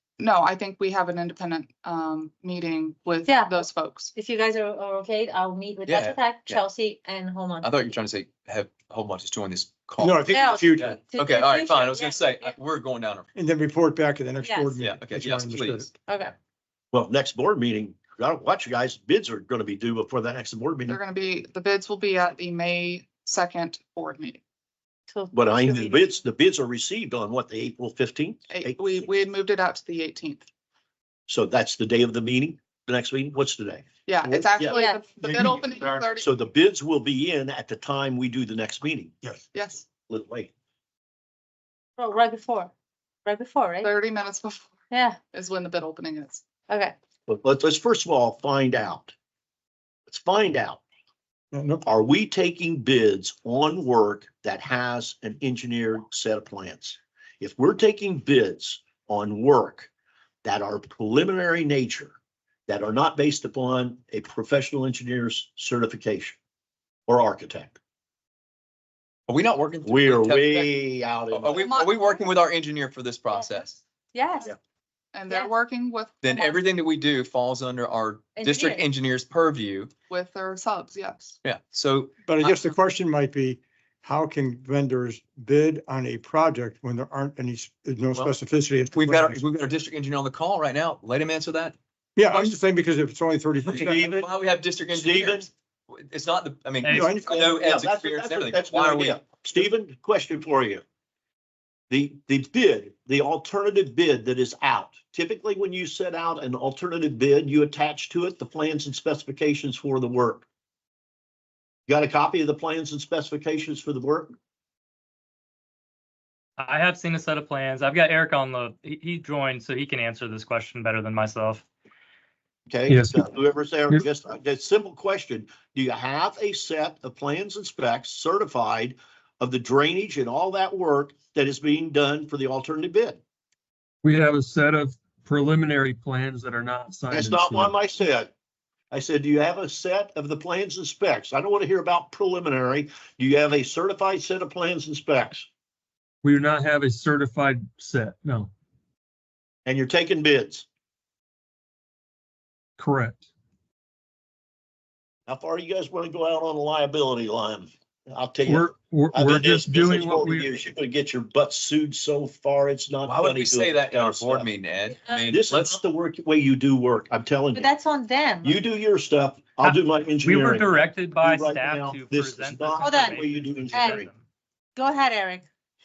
no, I think we have an independent um meeting with Yeah. those folks. If you guys are, are okay, I'll meet with Yeah, Tetra Tech, yeah. Chelsea and Holman. I thought you were trying to say have whole bunch just join this call. Oh. No, I think in Yeah. the future, Okay, all right, fine. I was gonna say, I- we're going down. a- and then report back at the next Yes. board Yeah, meeting. okay, That's what I yes, understood. please. Okay, Well, next board meeting, gotta watch you guys, bids are gonna be due before the next board meeting. They're gonna be, the bids will be at the May second board meeting. so. But I, the bids, the bids are received on what, the April fifteenth? Eight- We, we had moved it out to the eighteenth. So that's the day of the meeting, the next meeting, what's today? Yeah, it's Yeah. actually, the the bid Yeah. opening is thirty, So the bids will be in at the time we do the next meeting, yes, little late. Oh, Right before, right before, right? thirty minutes before Yeah, is when the bid opening is. okay. But let's, let's first of all, find out. Let's find out, Yeah, no, are we taking bids on work that has an engineered set of plans? If we're taking bids on work that are preliminary nature, that are not based upon a professional engineer's certification or architect, Are we not working? through we are Tetra Tech? way out. Are are in- we, are we working with our engineer for this process? Yes, Yeah. And Yeah. they're working with. Then Hallmark, everything that we do falls under our district Engineer. engineer's purview. With their subs, yes. Yeah, so But I Uh, guess the question might be, how can vendors bid on a project when there aren't any, s- no Well, specificity? as to we've what got, it our- is? we've got our district engineer on the call right now. Let him answer that. Yeah, I'm just saying because if it's only thirty percent, Steven, Why we have district engineers? It's not the, I mean, Hey. I know Yeah, Ed's experience and that's- that's- everything. that's Why my are we? idea. Stephen, question for you. The, the bid, the alternative bid that is out, typically when you set out an alternative bid, you attach to it the plans and specifications for the work. You Got a copy of the plans and specifications for the work? I have seen a set of plans. I've got Eric on the, he, he joined, so he can answer this question better than myself. Okay. Yes. so Whoever's there, Yes. just, a simple question. Do you have a set of plans and specs certified of the drainage and all that work that is being done for the alternative bid? We have a set of preliminary plans that are not signed. That's and not one sealed. I said. I said, do you have a set of the plans and specs? I don't want to hear about preliminary. Do you have a certified set of plans and specs? We do not have a certified set. No, And you're taking bids. correct. How far you guys want to go out on the liability line? I'll tell We're, you. we're, I've we're been in this just doing business what over the we, years. You're gonna get your butt sued so far, it's not. Why would funny we doing say that in kind our of board stuff. meeting, Ed? Yeah. I mean, uh, This let's, is the work, way you do work. I'm telling but you. that's on them. You do your stuff. I'll do my We engineering. were directed by You right now, staff to this is present. this not Hold on. the way you do information to engineering. them. Go ahead, Eric.